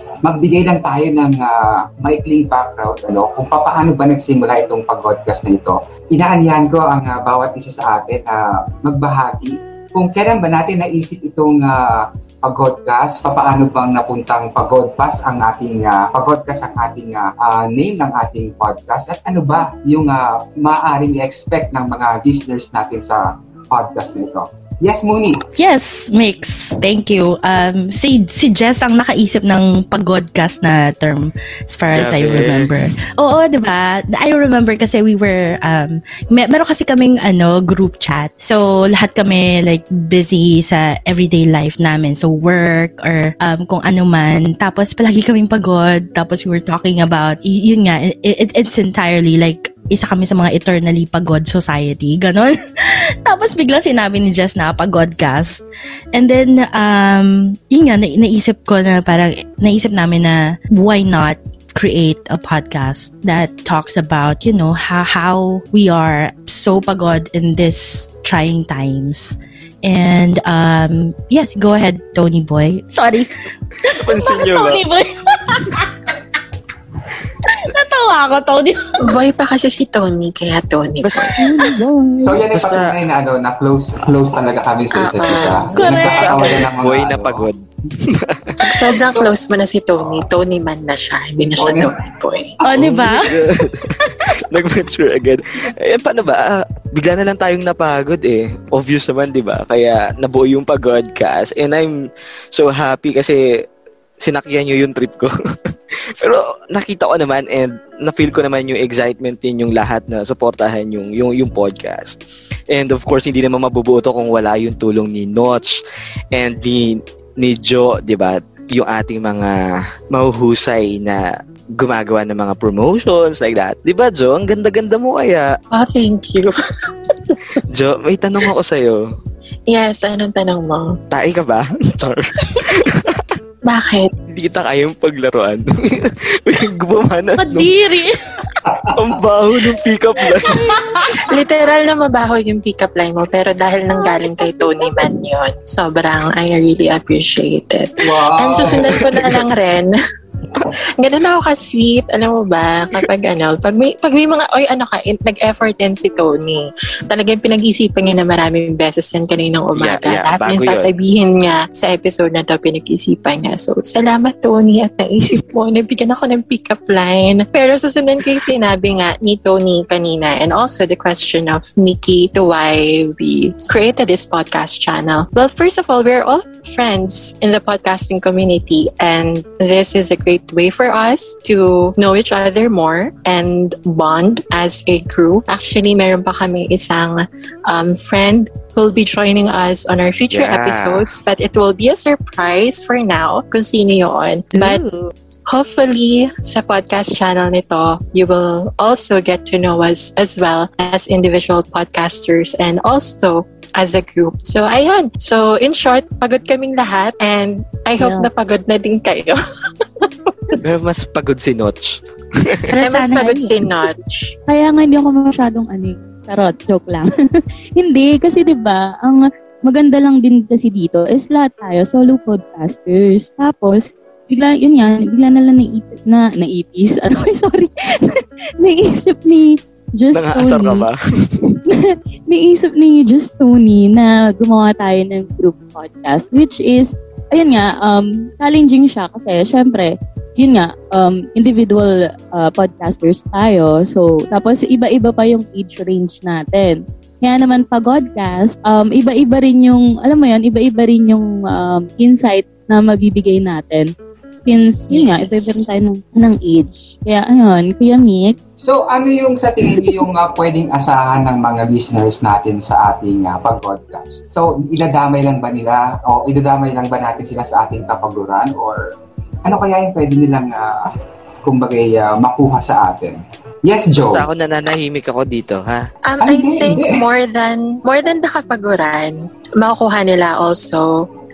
magbigay lang tayo ng uh, maikling background ano, kung paano ba nagsimula itong pag-podcast na ito. Inaanyahan ko ang uh, bawat isa sa atin na uh, magbahagi kung kailan ba natin naisip itong uh, Pagodcast, paano bang napuntang Pagodcast ang ating uh, Pagodcast ang ating uh, name ng ating podcast. At ano ba yung uh, maaaring expect ng mga listeners natin sa podcast na ito. Yes, Mooney. Yes, Mix. Thank you. Um, si, si Jess ang nakaisip ng pagodcast na term as far as I remember. Oo, di ba? I remember kasi we were, um, may, meron kasi kaming ano, group chat. So, lahat kami like busy sa everyday life namin. So, work or um, kung ano man. Tapos, palagi kaming pagod. Tapos, we were talking about, y- yun nga, it, it, it's entirely like isa kami sa mga eternally pagod society. Ganon. Tapos bigla sinabi ni Jess na pagodcast. And then, um, yun nga, na- naisip ko na parang, naisip namin na why not create a podcast that talks about, you know, how, how we are so pagod in this trying times. And, um, yes, go ahead, Tony Boy. Sorry. Napansin niyo ba? Tony Boy. Natawa ako, Tony. Boy pa kasi si Tony, kaya Tony. Basta, So yan Basta- patunay na ano, na close close talaga kami sa isa't Ah, isa. ah. Correct. pagkakawalan ng mga boy na ano. pagod. Pag sobrang close mo na si Tony, Tony man na siya. Hindi na siya Tony. Boy. O, di ba? Nag-mature agad. Eh, paano ba? Ah, bigla na lang tayong napagod eh. Obvious naman, di ba? Kaya nabuo yung pag-podcast. And I'm so happy kasi sinakyan nyo yung trip ko. Pero nakita ko naman and na-feel ko naman yung excitement din yung lahat na supportahan yung, yung, yung podcast. And of course, hindi naman mabubuo to kung wala yung tulong ni Notch and ni, ni Joe, di ba? Yung ating mga mahuhusay na gumagawa ng mga promotions like that. Di ba, Jo? Ang ganda-ganda mo kaya. Oh, thank you. Jo, may tanong ako sa'yo. Yes, anong tanong mo? Tae ka ba? Char. Bakit? Hindi kita kayang paglaruan. Gumana. Madiri. Ang baho ng pick-up line. Literal na mabaho yung pick-up line mo, pero dahil nanggaling kay Tony man yun, sobrang I really appreciate it. Wow. And susunod ko na lang rin. Ganun ako ka-sweet. Alam mo ba, kapag ano, pag may, pag may mga, oy, ano ka, in, nag-effort din si Tony. Talagang pinag-isipan niya na maraming beses yan kaninang umaga. Yeah, yeah, Lahat bago yung yun. sasabihin niya sa episode na to, pinag-isipan niya. So, salamat Tony at naisip mo, nabigyan ako ng pick-up line. Pero susunod ko yung sinabi nga ni Tony kanina and also the question of Mickey to why we created this podcast channel. Well, first of all, we're all friends in the podcasting community and this is a great way for us to know each other more and bond as a group. Actually, meron pa kami isang um, friend who will be joining us on our future Yeah. episodes but it will be a surprise for now kung sino yun. But hopefully sa podcast channel nito, you will also get to know us as well as individual podcasters and also as a group. So, ayun. So, in short, pagod kaming lahat and I hope Yeah. na pagod na din kayo. Pero mas pagod si Notch. Pero mas pagod ay- si Notch. Kaya nga hindi ako masyadong ano, tarot, joke lang. hindi, kasi 'di ba ang maganda lang din kasi dito is lahat tayo solo podcasters. Tapos, bigla, yun yan, bigla na lang naipis, na, naipis, ano, sorry, naisip ni Just Nangaasar ka ba? naisip ni Just Tony na gumawa tayo ng group podcast, which is, ayun nga, um, challenging siya kasi, syempre, yun nga, um, individual uh, podcasters tayo. So, tapos iba-iba pa yung age range natin. Kaya naman pagodcast, um, iba-iba rin yung, alam mo yan, iba-iba rin yung um, insight na mabibigay natin. Since, yun nga, iba-iba rin tayo ng, ng age. Kaya, ayun, Kuya Mix, So ano yung sa tingin niyo yung uh, pwedeng asahan ng mga listeners natin sa ating uh, pag-podcast? So idadamay lang ba nila o idadamay lang ba natin sila sa ating kapaguran or ano kaya yung pwede nilang uh, kumbaga uh, makuha sa atin? Yes, Joe. Basta ako nananahimik ako dito, ha? Um, I think more than more than the kapaguran, makukuha nila also